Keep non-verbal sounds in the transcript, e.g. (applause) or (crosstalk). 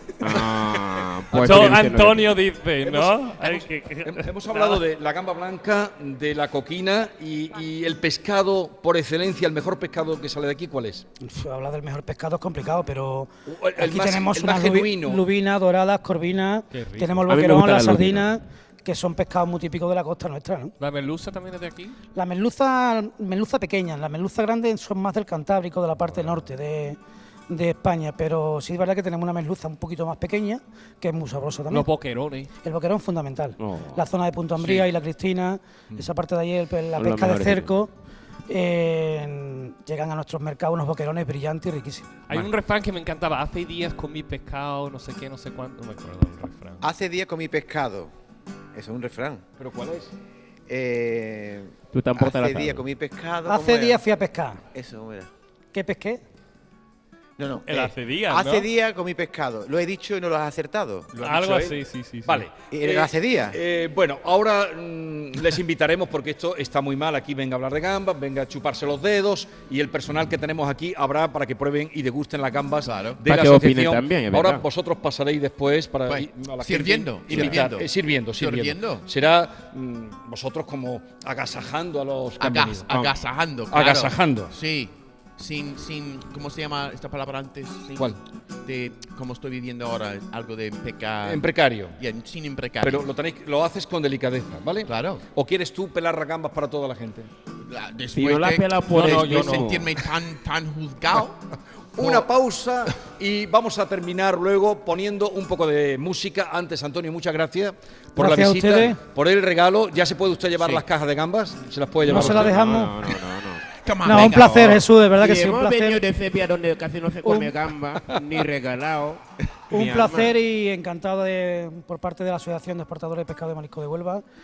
Ah, Yo- fíjense lo que- Antonio dice, ¿no? Ay, que- Hem- (laughs) Hemos hablado de la gamba blanca, de la coquina y, y el pescado por excelencia, el mejor pescado que sale de aquí, ¿cuál es? Uf, Hablar del mejor pescado es complicado, pero O el- el aquí más- tenemos el más unas lubi- genuino. lubinas, doradas, corvinas, tenemos el A mí me vaquerón, gusta la, la lubina. sardina, que son pescados muy típicos de la costa nuestra. ¿no? ¿La merluza también es de aquí? La merluza, merluza pequeña, la merluza grande son más del Cantábrico, de la parte norte de, de España, pero sí es verdad que tenemos una merluza un poquito más pequeña, que es muy sabrosa también. Los boquerones. el boquerón es fundamental. Oh. Mm. La zona de Punta Ambría y la Cristina, esa parte de allí, el- la Son las pesca de mejores. cerco, eh, llegan a nuestros mercados unos boquerones brillantes y riquísimos. Hay un refrán que me encantaba. Hace días comí pescado, no sé qué, no sé cuánto. No me acuerdo del refrán. Hace días comí pescado. Eso es un refrán. ¿Pero cuál es? Eh, Tú tampoco te la hace sabes. días comí pescado. ¿cómo Hace era? días fui a pescar. Eso, ¿cómo era? ¿Qué pesqué? No, no. El hace días, eh, Hace ¿Ah, ¿no? días comí pescado. Lo he dicho y no lo has acertado. Lo ha Algo dicho él. así, sí, sí, sí. Vale. ¿Y el hace días? eh, bueno, ahora mm, les invitaremos porque esto está muy mal. Aquí venga a hablar de gambas, venga a chuparse los dedos y el personal que tenemos aquí habrá para que prueben y degusten las gambas de Para la que opinen asociación. también, es ahora verdad. vosotros pasaréis después para Pues, ir a la sirviendo, gente invitar. sirviendo. Eh, sirviendo, sirviendo. Sirviendo. Será mm, vosotros como agasajando a los que han Agas- venido. agasajando. claro. Agasajando. Sí. Sin, sin, ¿cómo se llama esta palabra antes? Sin- ¿Cuál? De cómo estoy viviendo ahora, algo de pecar. En precario. sin imprecar. Pero lo, tenéis, lo haces con delicadeza, ¿vale? Claro. ¿O quieres tú pelar las gambas para toda la gente? La- después Si no la de- pela por de- eso, de yo no. sentirme tan, tan (laughs) juzgado. Oh. Una pausa y vamos a terminar luego poniendo un poco de música. Antes, Antonio, muchas gracias por Gracias la a visita, ustedes. por el regalo. Ya se puede usted llevar Sí. las cajas de gambas, se las puede No llevar. se las usted? dejamos. No, no, no, no. Come No, on, venga, un placer, oh. Jesús, de verdad que Y sí, un hemos venido de placer. Sevilla donde casi no se come gamba, ni regalado. mi Un alma. placer y encantado de, por parte de la Asociación de Exportadores de Pescado de Marisco de Huelva